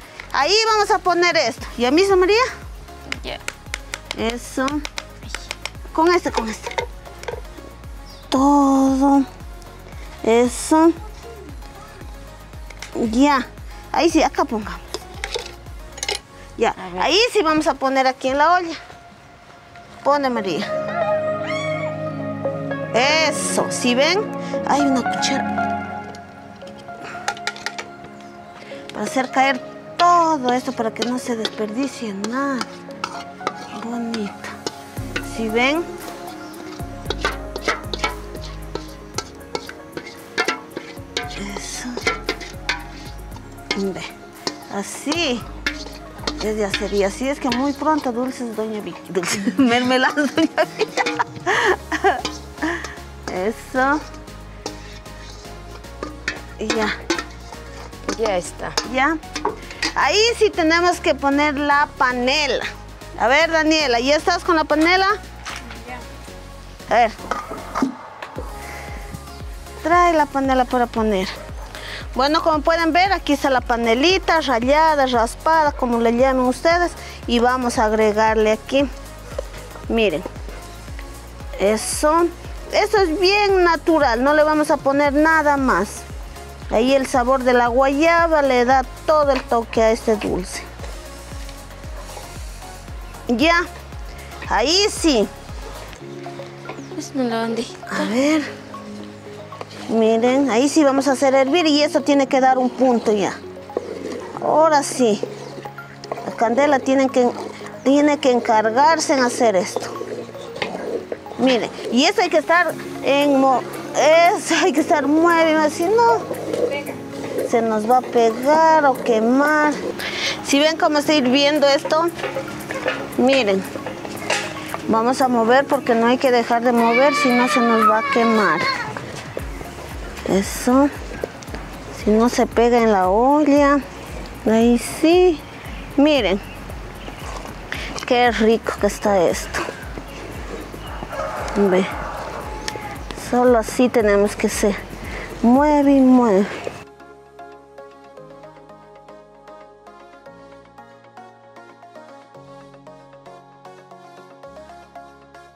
Ahí vamos a poner esto. ¿Ya mismo, María? Ya. Eso. con este, con este. Todo. Eso. Ya. Ahí sí, acá pongamos. Ya. Ahí sí vamos a poner aquí en la olla. Pone María. Eso. Si ven, hay una cuchara. Para hacer caer todo esto para que no se desperdicie nada. Bonito. Si ven, eso. Ve. Así. Ya sería así. Es que muy pronto dulces Doña Vicky. Dulces, mermeladas Doña Vicky. Eso. Y ya. Ya está. Ya. Ahí sí tenemos que poner la panela. A ver, Daniela, ¿ya estás con la panela? Ya. A ver. Trae la panela para poner. Bueno, como pueden ver, aquí está la panelita rallada, raspada, como le llamen ustedes. Y vamos a agregarle aquí. Miren. Eso. Eso es bien natural, no le vamos a poner nada más. Ahí el sabor de la guayaba le da todo el toque a este dulce. Ya, ahí sí. Es una A ver. Miren, ahí sí vamos a hacer hervir y eso tiene que dar un punto ya. Ahora sí. La candela tiene que, tiene que encargarse en hacer esto. Miren, y eso hay que estar en... Eso hay que estar mueve, así no se nos va a pegar o quemar. Si ven cómo está hirviendo esto, miren, vamos a mover porque no hay que dejar de mover, si no se nos va a quemar. Eso, si no se pega en la olla, ahí sí, miren, qué rico que está esto. Ve, solo así tenemos que ser, mueve y mueve.